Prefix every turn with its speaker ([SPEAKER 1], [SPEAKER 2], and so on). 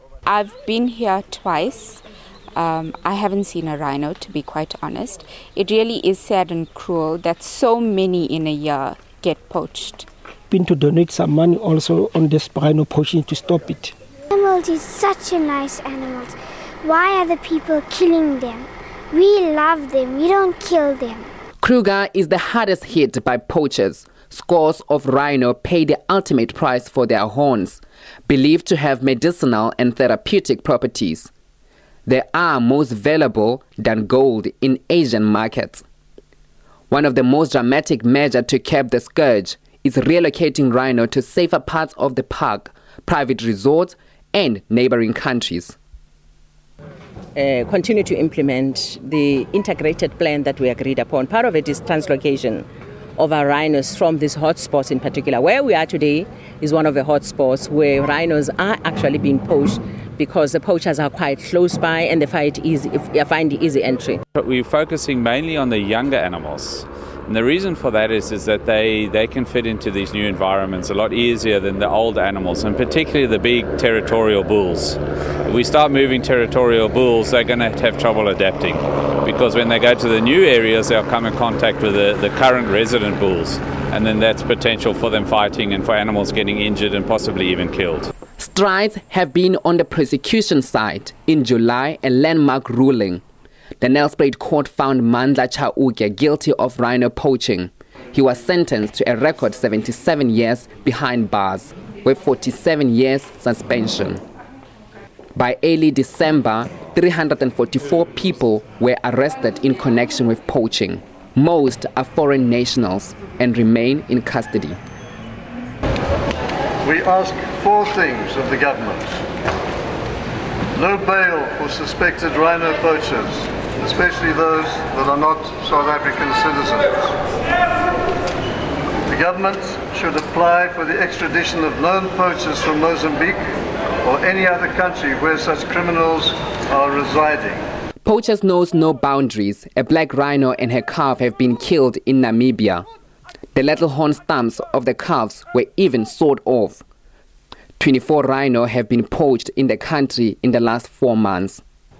[SPEAKER 1] I've been here twice. Um, I haven't seen a rhino, to be quite honest. It really is sad and cruel that so many in a year get poached.
[SPEAKER 2] Been to donate some money also on this rhino poaching to stop it.
[SPEAKER 3] Animals is such a nice animals. Why are the people killing them? We love them. We don't kill them.
[SPEAKER 4] Kruger is the hardest hit by poachers. Scores of rhino pay the ultimate price for their horns, believed to have medicinal and therapeutic properties. They are most valuable than gold in Asian markets. One of the most dramatic measures to curb the scourge is relocating rhino to safer parts of the park, private resorts, and neighboring countries.
[SPEAKER 5] Uh, continue to implement the integrated plan that we agreed upon. Part of it is translocation of our rhinos from these hotspots in particular. Where we are today is one of the hotspots where rhinos are actually being poached because the poachers are quite close by and they find easy, find easy entry.
[SPEAKER 6] We're focusing mainly on the younger animals. And the reason for that is, is that they, they can fit into these new environments a lot easier than the old animals, and particularly the big territorial bulls. We start moving territorial bulls, they're going to have trouble adapting because when they go to the new areas, they'll come in contact with the, the current resident bulls, and then that's potential for them fighting and for animals getting injured and possibly even killed.
[SPEAKER 4] Strides have been on the prosecution side. In July, a landmark ruling the Nelspruit court found Mandla Chauke guilty of rhino poaching. He was sentenced to a record 77 years behind bars, with 47 years suspension. By early December, 344 people were arrested in connection with poaching. Most are foreign nationals and remain in custody.
[SPEAKER 7] We ask four things of the government. No bail for suspected rhino poachers, especially those that are not South African citizens. The government should apply for the extradition of known poachers from Mozambique or any other country where such criminals are residing.
[SPEAKER 4] Poachers knows no boundaries. A black rhino and her calf have been killed in Namibia. The little horn stumps of the calves were even sawed off. 24 rhino have been poached in the country in the last four months.